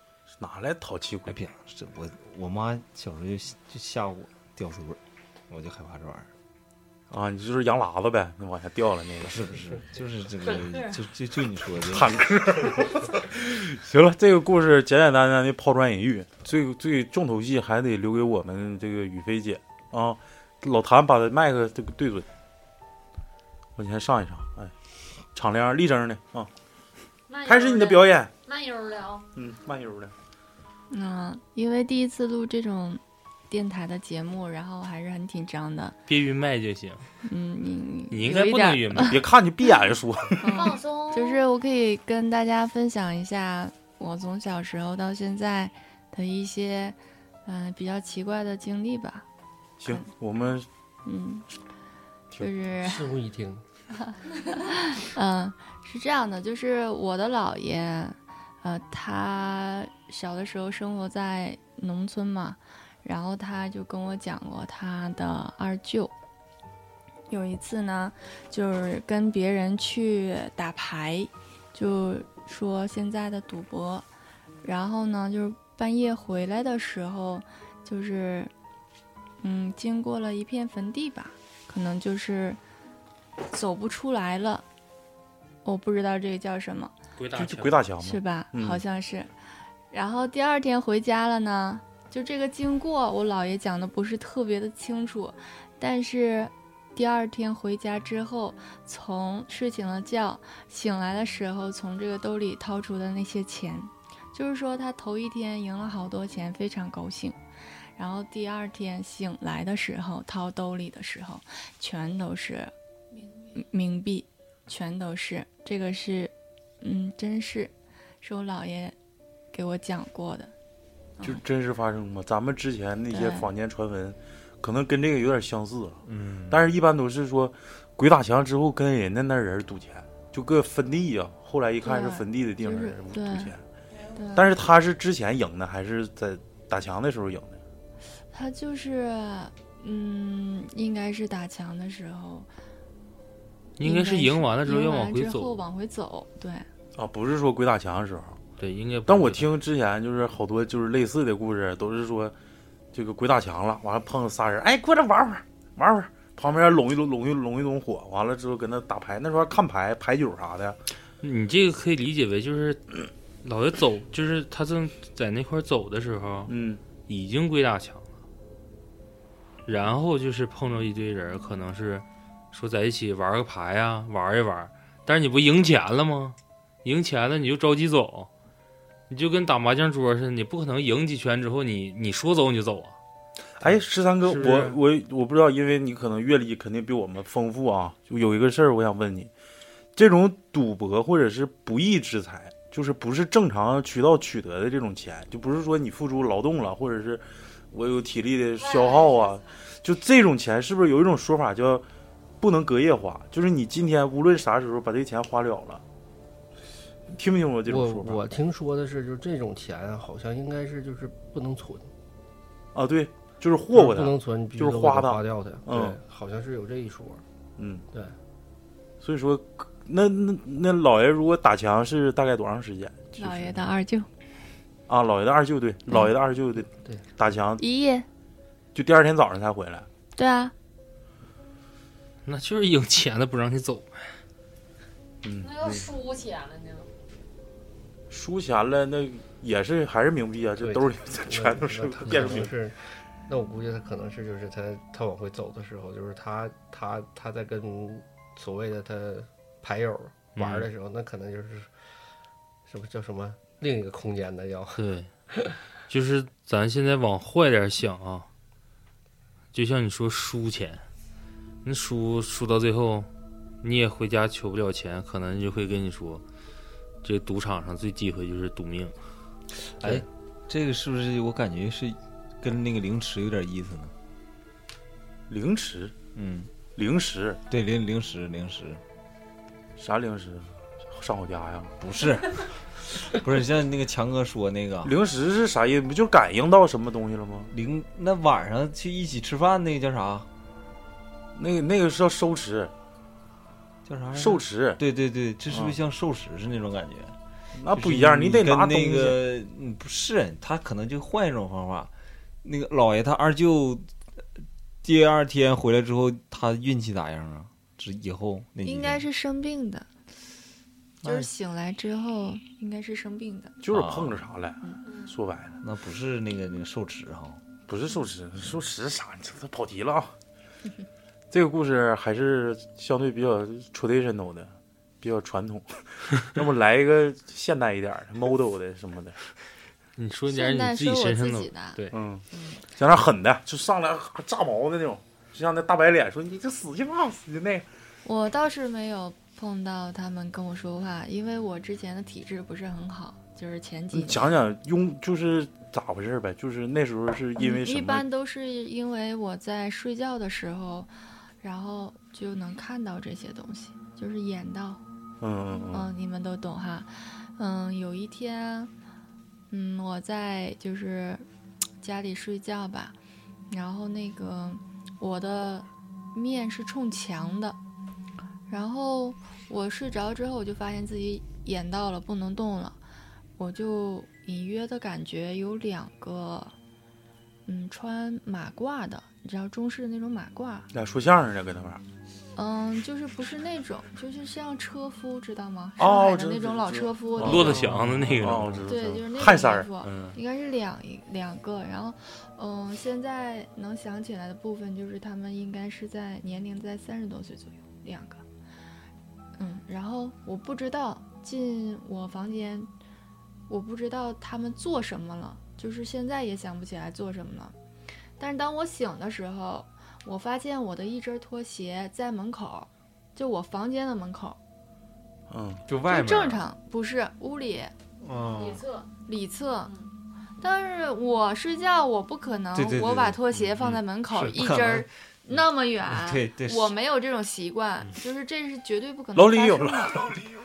哪来淘气哎鬼？别，这我我妈小时候就就吓我吊死鬼，我就害怕这玩意儿。啊，你就是羊喇子呗，那往下掉了那个不。是不是，就是这个，就就就你说的 这个，坦克。行了，这个故事简简单单的抛砖引玉，最最重头戏还得留给我们这个雨飞姐啊。老谭把麦克这个对准，往前上一上，哎，敞亮立正的啊，开始你的表演，慢悠聊。嗯，慢悠的，嗯，因为第一次录这种电台的节目，然后还是很紧张的。别晕麦就行。嗯，你 你应该有一不点能儿嗯晕麦，别看你闭眼说，放松，就是我可以跟大家分享一下我从小时候到现在的一些嗯、比较奇怪的经历吧。行，我们嗯，就挺是拭目以听。嗯，是这样的，就是我的姥爷，呃，他小的时候生活在农村嘛，然后他就跟我讲过他的二舅。有一次呢，就是跟别人去打牌，就说现在的赌博，然后呢，就是半夜回来的时候，就是，嗯，经过了一片坟地吧，可能就是走不出来了，我不知道这个叫什么，鬼打就墙就鬼打墙是嘛，吧？嗯好像是。然后第二天回家了呢，就这个经过，我姥爷讲的不是特别的清楚，但是第二天回家之后，从睡醒了觉醒来的时候，从这个兜里掏出的那些钱，就是说他头一天赢了好多钱，非常高兴。然后第二天醒来的时候，掏兜里的时候，全都是冥币，全都是这个是，嗯，真是是我姥爷给我讲过的。就真实发生嘛。咱们之前那些嗯对坊间传闻，可能跟这个有点相似啊。嗯，但是一般都是说鬼打墙之后跟人家那人赌钱，就搁坟地呀、后来一看是对坟地的地方就是人赌对钱，对但是他是之前赢的，还是在打墙的时候赢的？他就是，嗯，应该是打墙的时候，应该是赢完了之后赢要完往回之后走，往回走，对，啊，不是说鬼打墙的时候。对，应该不是。但我听之前就是好多就是类似的故事，都是说这个鬼打墙了，完了碰上仨人，哎，过来玩会儿，玩会儿。旁边拢一拢，拢一拢一拢火，完了之后跟他打牌。那时候还看牌、牌九啥的，你这个可以理解为就是 老爷走，就是他正在那块儿走的时候，嗯，已经鬼打墙了，然后就是碰着一堆人，可能是说在一起玩个牌啊，玩一玩，但是你不赢钱了吗？赢钱了你就着急走，你就跟打麻将桌似的，你不可能赢几圈之后你你说走你就走啊，哎，十三哥，是不是我我我不知道，因为你可能阅历肯定比我们丰富啊。就有一个事儿，我想问你，这种赌博或者是不义之财，就是不是正常渠道取得的这种钱，就不是说你付出劳动了，或者是我有体力的消耗啊，就这种钱是不是有一种说法叫不能隔夜花？就是你今天无论啥时候把这钱花了了，听没听过这种我说法？我听说的是，就是这种钱啊好像应该是就是不能存，啊，对，就是霍霍不它，能存，你必须就是都得花它花掉的。对嗯，好像是有这一说。嗯，对。所以说，那那那老爷如果打墙是大概多长时间？就是老嗯爷的二舅啊，老爷的二舅对，老爷的二舅对对打墙一夜，就第二天早上才回来。对啊，那就是有钱的不让你走。嗯，那要输钱了呢？输钱了那也是还是冥币啊，这对兜里 全都那是那他变可成冥能币。是，那我估计他可能是就是他他往回走的时候，就是他他他在跟所谓的他牌友玩嗯的时候，那可能就是什么叫什么另一个空间的叫对，就是咱现在往坏点想啊，就像你说输钱，那输输到最后，你也回家取不了钱，可能就会跟你说，这赌场上最忌讳就是赌命。哎，这个是不是我感觉是跟那个凌迟有点意思呢？零食，嗯，零食对，零零食零食啥零食？上我家呀？不是，不是像那个强哥说那个零食是啥意思？不就感应到什么东西了吗？零那晚上去一起吃饭那个叫啥？那个那个是要收持，叫啥来着？受持对对对，这是不啊是像寿食是那种感觉？那就啊不是一样，你得跟拿东那西。个，嗯，不是，他可能就换一种方法。那个老爷他二舅呃第二天回来之后，他运气咋样啊？这以后嗯那几应该天是生病的，就哎是醒来之后应该是生病的。就是啊碰着啥了，说白了那不是那个那个寿吃哈。不是受持，受持是啥？你这都跑题了啊！ 这个故事还是相对比较 traditional 的，比较传 统。要不来一个现代一点儿的 model 的什么的，你说点现你在自说己我身上自的己的，对嗯，像那狠的，就上来炸毛的那种，就像那大白脸说你就死去吧，死去那个。我倒是没有碰到他们跟我说话，因为我之前的体质不是很好，就是前几你年。讲讲庸就是咋回事呗？就是那时候是因为嗯什一么般？都是因为我在睡觉的时候，然后就能看到这些东西，就是眼到。嗯嗯嗯嗯，你们都懂哈。嗯，有一天，嗯，我在就是家里睡觉吧，然后那个我的面是冲墙的，然后我睡着之后，我就发现自己眼到了不能动了，我就隐约的感觉有两个，嗯，穿马褂的，你知道中式的那种马褂，俩说相声的搁那玩儿，嗯，就是不是那种，就是像车夫，知道吗？哦上海知道的那知道种老知车夫，哦骆驼祥子那个哦，我知道，对知道就是那种汉三儿衣服，嗯应该是两一两个。然后，嗯，现在能想起来的部分就是他们应该是在年龄在三十多岁左右，两个。嗯，然后我不知道进我房间，我不知道他们做什么了，就是现在也想不起来做什么了。但是当我醒的时候，我发现我的一只拖鞋在门口，就我房间的门口，嗯，就就外面正常，不是屋里。一侧里侧。但是我睡觉，我不可能对对对嗯我把拖鞋放在门口是一不可针能嗯儿那么远，对嗯对是我没有这种习惯，就是这是绝对不可能老李发有生的。